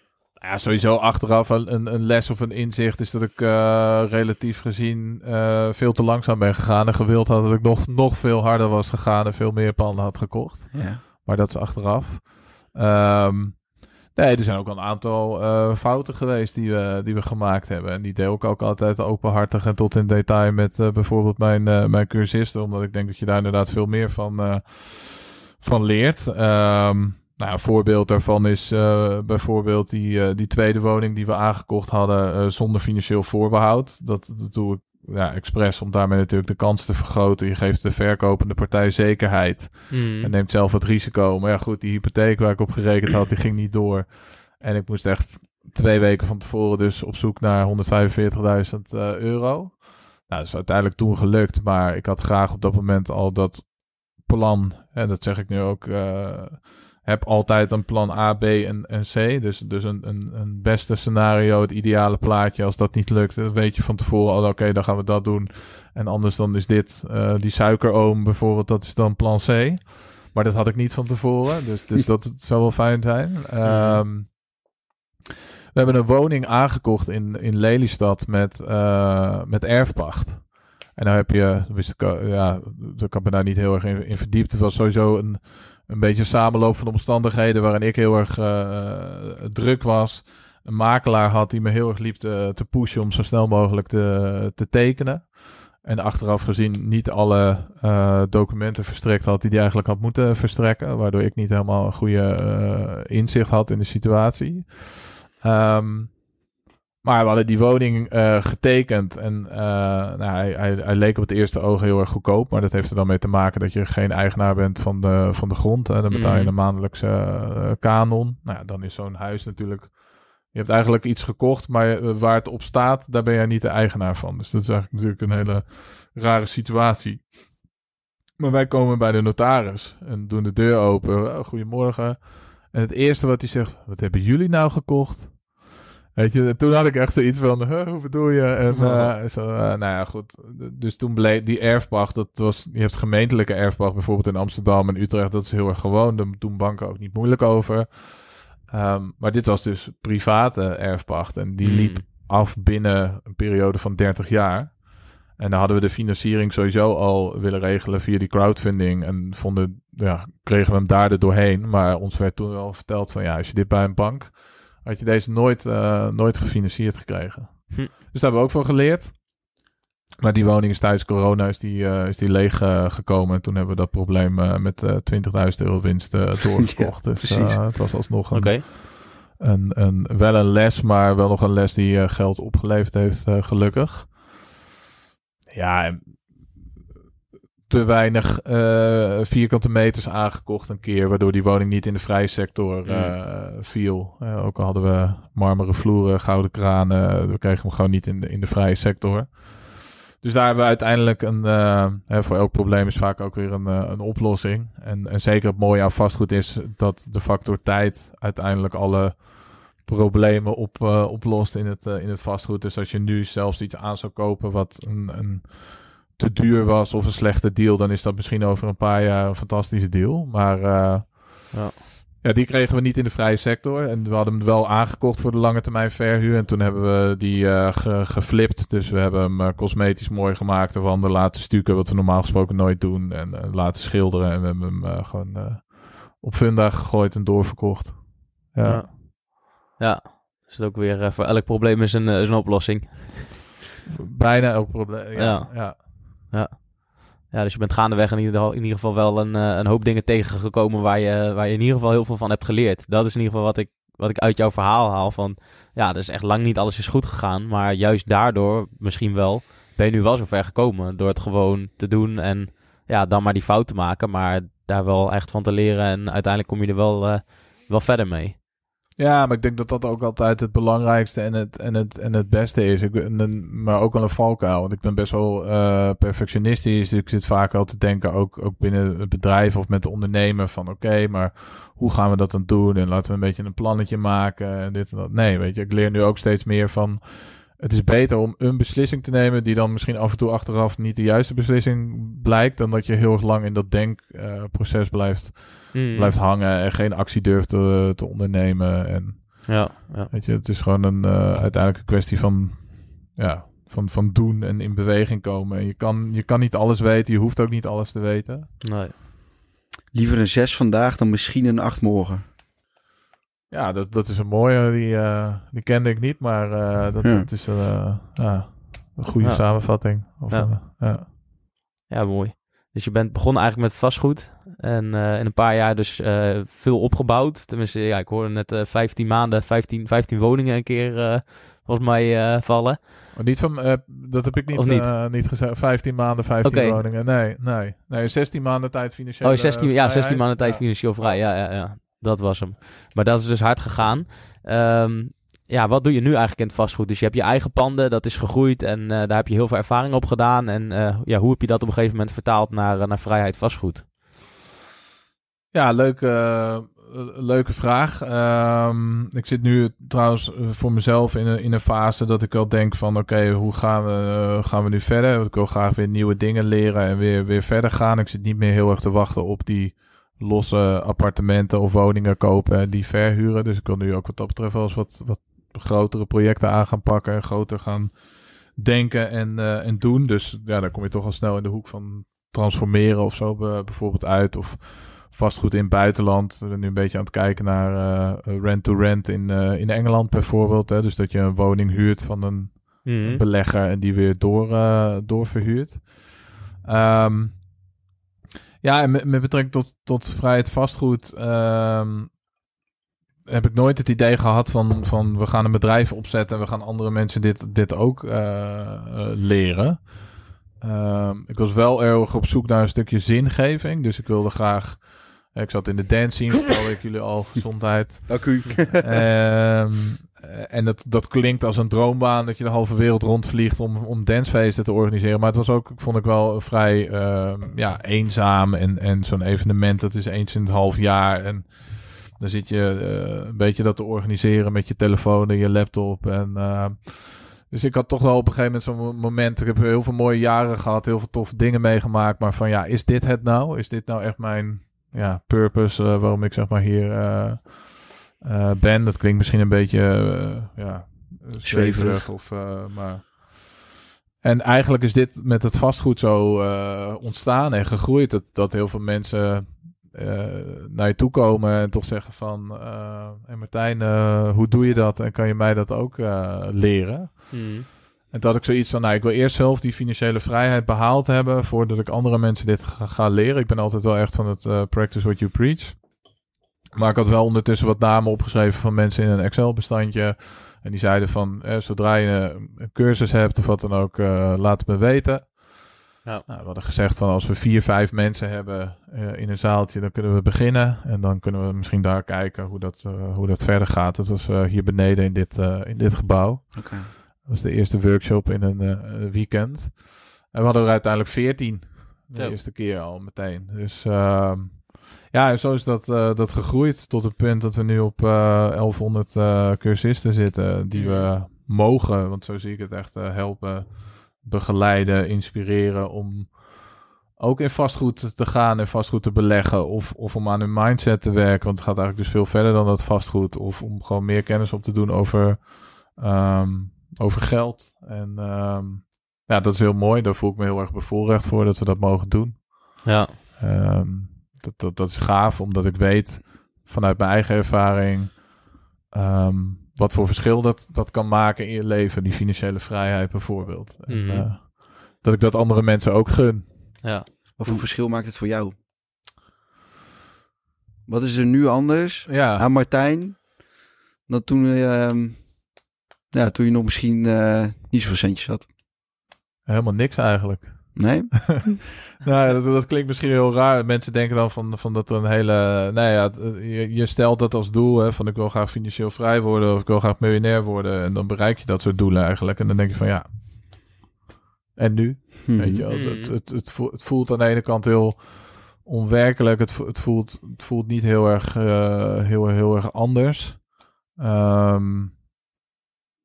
ja, sowieso achteraf een, een, les of een inzicht is dat ik relatief gezien veel te langzaam ben gegaan. En gewild had dat ik nog, nog veel harder was gegaan en veel meer panden had gekocht. Ja. Maar dat is achteraf. Ehm, nee, er zijn ook een aantal eh, fouten geweest die we, die we gemaakt hebben. En die deel ik ook altijd openhartig en tot in detail met eh, bijvoorbeeld mijn, eh, mijn cursisten. Omdat ik denk dat je daar inderdaad veel meer van, van leert. Ehm, nou, een voorbeeld daarvan is bijvoorbeeld die, die tweede woning die we aangekocht hadden zonder financieel voorbehoud. Dat, dat doe ik ja, expres om daarmee natuurlijk de kans te vergroten. Je geeft de verkopende partij zekerheid Mm. en neemt zelf het risico. Maar ja, goed, die hypotheek waar ik op gerekend had, die ging niet door. En ik moest echt twee weken van tevoren dus op zoek naar 145.000 eh, euro. Nou, dat is uiteindelijk toen gelukt, maar ik had graag op dat moment al dat plan, en dat zeg ik nu ook, eh, heb altijd een plan A, B en, en C. Dus, dus een, een, een beste scenario, het ideale plaatje. Als dat niet lukt, dan weet je van tevoren al, oké, dan gaan we dat doen. En anders dan is dit, eh, die suikeroom bijvoorbeeld, dat is dan plan C. Maar dat had ik niet van tevoren, dus, dus dat zou wel fijn zijn. Ehm, we hebben een woning aangekocht in, in Lelystad met, eh, met erfpacht. En dan heb je, wist ik, ja, daar kan ik me daar niet heel erg in, in verdiept. Het was sowieso een, een beetje samenloop van omstandigheden waarin ik heel erg eh, druk was. Een makelaar had die me heel erg liep te, pushen om zo snel mogelijk te, te tekenen. En achteraf gezien niet alle eh, documenten verstrekt had die hij eigenlijk had moeten verstrekken. Waardoor ik niet helemaal een goede eh, inzicht had in de situatie. Ehm, maar we hadden die woning eh, getekend. En eh, nou, hij, hij, hij leek op het eerste oog heel erg goedkoop. Maar dat heeft er dan mee te maken dat je geen eigenaar bent van de, van de grond. En dan betaal je Mhm. een maandelijkse eh, kanon. Nou ja, dan is zo'n huis natuurlijk... Je hebt eigenlijk iets gekocht, maar waar het op staat, daar ben jij niet de eigenaar van. Dus dat is eigenlijk natuurlijk een hele rare situatie. Maar wij komen bij de notaris en doen de deur open. Goedemorgen. En het eerste wat hij zegt, wat hebben jullie nou gekocht? Weet je, en toen had ik echt zoiets van, huh, hoe bedoel je? En eh, zo, eh, nou ja, goed. Dus toen bleek die erfpacht, dat was, je hebt gemeentelijke erfpacht, bijvoorbeeld in Amsterdam en Utrecht, dat is heel erg gewoon. Daar doen banken ook niet moeilijk over. Ehm, maar dit was dus private erfpacht en die Mm. liep af binnen een periode van 30 jaar. En dan hadden we de financiering sowieso al willen regelen via die crowdfunding. En vonden, ja, kregen we hem daar er doorheen. Maar ons werd toen wel verteld van ja, als je dit bij een bank, had je deze nooit, eh, nooit gefinancierd gekregen. Hm. Dus daar hebben we ook van geleerd. Maar die woning is tijdens corona is die, eh, is die leeg eh, gekomen. En toen hebben we dat probleem met eh 20.000 euro winst doorgekocht. dus precies. eh, het was alsnog een, een, een, wel een les, maar wel nog een les die geld opgeleverd heeft, gelukkig. Ja, en te weinig eh, vierkante meters aangekocht een keer, waardoor die woning niet in de vrije sector eh, viel. Eh, ook al hadden we marmeren vloeren, gouden kranen, we kregen hem gewoon niet in de, in de vrije sector. Dus daar hebben we uiteindelijk een, hè, voor elk probleem is vaak ook weer een, een oplossing. En, en zeker het mooie aan vastgoed is dat de factor tijd uiteindelijk alle problemen op, oplost in het, in het vastgoed. Dus als je nu zelfs iets aan zou kopen wat een, een te duur was of een slechte deal, dan is dat misschien over een paar jaar een fantastische deal. Maar eh, Ja. ja, die kregen we niet in de vrije sector. En we hadden hem wel aangekocht voor de lange termijn verhuur. En toen hebben we die ge- geflipt. Dus we hebben hem eh, cosmetisch mooi gemaakt. Of ander laten stukken, wat we normaal gesproken nooit doen. En laten schilderen. En we hebben hem gewoon op funda gegooid en doorverkocht. Ja. Ja. ja. Dus het ook weer voor elk probleem is een, is een oplossing. Bijna elk probleem. Ja. Ja. ja. Ja, dus je bent gaandeweg in ieder in ieder geval wel een, eh, een hoop dingen tegengekomen waar je, waar je in ieder geval heel veel van hebt geleerd. Dat is in ieder geval wat ik, wat ik uit jouw verhaal haal. Van ja, dus echt lang niet alles is goed gegaan. Maar juist daardoor, misschien wel, ben je nu wel zo ver gekomen. Door het gewoon te doen en ja, dan maar die fout te maken. Maar daar wel echt van te leren. En uiteindelijk kom je er wel, eh, wel verder mee. Ja, maar ik denk dat dat ook altijd het belangrijkste en het, en het, en het beste is. Ik ben, maar ook wel een valkuil. Want ik ben best wel eh, perfectionistisch. Dus ik zit vaak al te denken, ook, ook binnen het bedrijf of met de ondernemer, van oké, maar hoe gaan we dat dan doen? En laten we een beetje een plannetje maken en dit en dat. Nee, weet je, ik leer nu ook steeds meer van... Het is beter om een beslissing te nemen die dan misschien af en toe achteraf niet de juiste beslissing blijkt, dan dat je heel erg lang in dat denkproces blijft Mm. blijft hangen en geen actie durft te, te ondernemen. En Ja, ja. weet je, het is gewoon een eh, uiteindelijk een kwestie van, ja, van, van doen en in beweging komen. En je kan, je kan niet alles weten, je hoeft ook niet alles te weten. Nee. Liever een 6 vandaag dan misschien een 8 morgen. Ja, dat, dat is een mooie, die, eh, die kende ik niet, maar eh, dat, Ja. dat is eh, een goede Ja. samenvatting. Of, Ja. ja. Mooi. Dus je bent begonnen eigenlijk met vastgoed. En in een paar jaar dus veel opgebouwd. Tenminste, ja, ik hoorde net eh 15 maanden, 15, 15 woningen een keer volgens mij vallen. Maar niet van, dat heb ik niet, niet? niet gezegd. 15 maanden, 15 Oké. woningen. Nee, nee. Nee, 16 maanden tijd financieel. Oh, 16, ja, 16 maanden tijd financieel vrij. Ja, ja, ja, dat was hem. Maar dat is dus hard gegaan. Ehm, ja, wat doe je nu eigenlijk in het vastgoed? Dus je hebt je eigen panden, dat is gegroeid en eh, daar heb je heel veel ervaring op gedaan. En eh, ja, hoe heb je dat op een gegeven moment vertaald naar, eh, naar vrijheid vastgoed? Ja, leuke, leuke vraag. Ehm, ik zit nu trouwens voor mezelf in een, in een fase dat ik wel denk van... oké, hoe gaan we, gaan we nu verder? Want ik wil graag weer nieuwe dingen leren en weer, weer verder gaan. Ik zit niet meer heel erg te wachten op die losse appartementen of woningen kopen en die verhuren. Dus ik wil nu ook wat dat betreft wel eens wat, wat grotere projecten aan gaan pakken... en groter gaan denken en, eh, en doen. Dus ja, dan kom je toch al snel in de hoek van transformeren of zo be- bijvoorbeeld uit... of vastgoed in het buitenland. We zijn nu een beetje aan het kijken naar eh, rent-to-rent in, eh, in Engeland bijvoorbeeld. Hè? Dus dat je een woning huurt van een Mhm. belegger en die weer door, doorverhuurt. Ehm, ja, en met, met betrekking tot, tot vrijheid vastgoed ehm, heb ik nooit het idee gehad van, van we gaan een bedrijf opzetten en we gaan andere mensen dit, dit ook eh, eh, leren. Ehm, ik was wel erg op zoek naar een stukje zingeving, dus ik wilde graag... Ik zat in de dance scene, vertelde ik jullie al, gezondheid. Dank u. Ehm, eh, en dat, dat klinkt als een droombaan dat je de halve wereld rondvliegt om, om dancefeesten te organiseren. Maar het was ook, vond ik wel vrij ehm, ja, eenzaam. En, en zo'n evenement, dat is eens in het half jaar. En dan zit je eh, een beetje dat te organiseren met je telefoon en je laptop. En, eh, dus ik had toch wel op een gegeven moment zo'n mo- moment. Ik heb heel veel mooie jaren gehad, heel veel toffe dingen meegemaakt. Maar van ja, is dit het nou? Is dit nou echt mijn ja, purpose eh, waarom ik zeg maar hier eh, ben? Dat klinkt misschien een beetje eh, ja, zweverig of eh, maar. En eigenlijk is dit met het vastgoed zo ontstaan en gegroeid. Dat, dat heel veel mensen naar je toe komen en toch zeggen van... hey Martijn, hoe doe je dat? En kan je mij dat ook leren? Mhm. En had ik zoiets van, nou, ik wil eerst zelf die financiële vrijheid behaald hebben... voordat ik andere mensen dit ga, ga leren. Ik ben altijd wel echt van het practice what you preach. Maar ik had wel ondertussen wat namen opgeschreven van mensen in een Excel-bestandje... En die zeiden van, eh, zodra je een cursus hebt of wat dan ook, eh, laat het me weten. Ja. Nou, we hadden gezegd van als we vier, vijf mensen hebben eh, in een zaaltje, dan kunnen we beginnen. En dan kunnen we misschien daar kijken hoe dat, hoe dat verder gaat. Dat was hier beneden in dit, in dit gebouw. Dat was de eerste workshop in een weekend. En we hadden er uiteindelijk veertien. De Zo. eerste keer al meteen. Dus ehm, ja, en zo is dat, eh, dat gegroeid tot het punt dat we nu op eh 1100 eh, cursisten zitten. Die we mogen, want zo zie ik het echt, helpen, begeleiden, inspireren om ook in vastgoed te gaan en vastgoed te beleggen. Of, of om aan hun mindset te werken. Want het gaat eigenlijk dus veel verder dan dat vastgoed. Of om gewoon meer kennis op te doen over, ehm, over geld. En ehm, ja, dat is heel mooi. Daar voel ik me heel erg bevoorrecht voor dat we dat mogen doen. Ja. Ehm, dat, dat, dat is gaaf, omdat ik weet vanuit mijn eigen ervaring ehm, wat voor verschil dat, dat kan maken in je leven. Die financiële vrijheid bijvoorbeeld. En, Mhm. eh, dat ik dat andere mensen ook gun. ja. Wat voor verschil maakt het voor jou? Wat is er nu anders Ja, aan Martijn dan toen, ehm, ja, toen je nog misschien eh, niet zoveel centjes had? helemaal niks eigenlijk. Nee? Nou, ja, dat, dat klinkt misschien heel raar. Mensen denken dan van, van dat er een hele... Nou ja, het- je, je stelt dat als doel, hè, van ik wil graag financieel vrij worden of ik wil graag miljonair worden. En dan bereik je dat soort doelen eigenlijk. En dan denk je van ja, en nu? Weet je, wel? het, het, het, het voelt, het voelt aan de ene kant heel onwerkelijk. Het, het, voelt, het voelt niet heel erg, eh, heel, heel erg anders. Ehm,